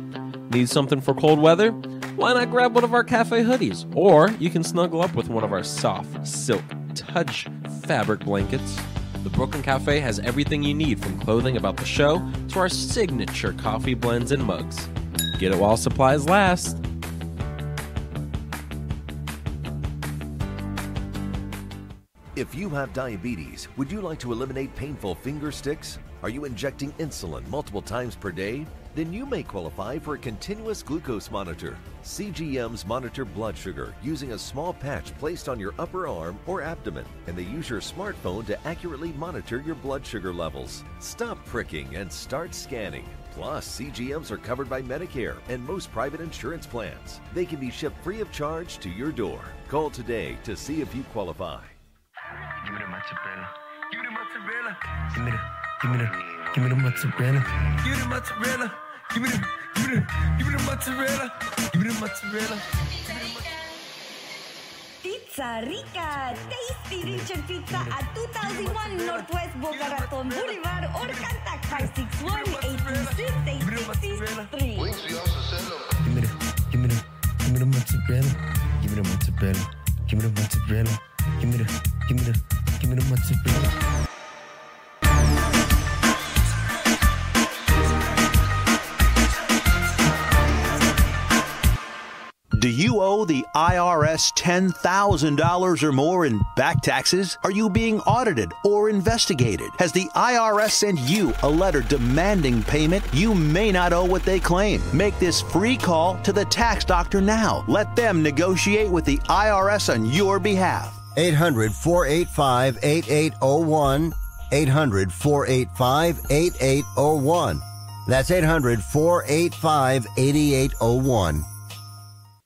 Need something for cold weather? Why not grab one of our cafe hoodies? Or you can snuggle up with one of our soft, silk, touch fabric blankets. The Brooklyn Cafe has everything you need from clothing about the show to our signature coffee blends and mugs. Get it while supplies last. If you have diabetes, would you like to eliminate painful finger sticks? Are you injecting insulin multiple times per day? Then you may qualify for a continuous glucose monitor. CGMs monitor blood sugar using a small patch placed on your upper arm or abdomen, and they use your smartphone to accurately monitor your blood sugar levels. Stop pricking and start scanning. Plus, CGMs are covered by Medicare and most private insurance plans. They can be shipped free of charge to your door. Call today to see if you qualify. Give me the mozzarella. Give me the mozzarella. Give me the, give me the, give me the mozzarella. Give me the mozzarella. Give me the, give me the, give me the mozzarella. Give me the mozzarella. Pizza Rica, tasty rich and pizza at 2001 Northwest Boca Raton Boulevard or contact 561 Give me the, give me the, give me the mozzarella. Give me the mozzarella. Give me the mozzarella. Give me the, give me the, give me the mozzarella. Do you owe the IRS $10,000 or more in back taxes? Are you being audited or investigated? Has the IRS sent you a letter demanding payment? You may not owe what they claim. Make this free call to the tax doctor now. Let them negotiate with the IRS on your behalf. 800 485 8801. 800 485 8801. That's 800 485 8801.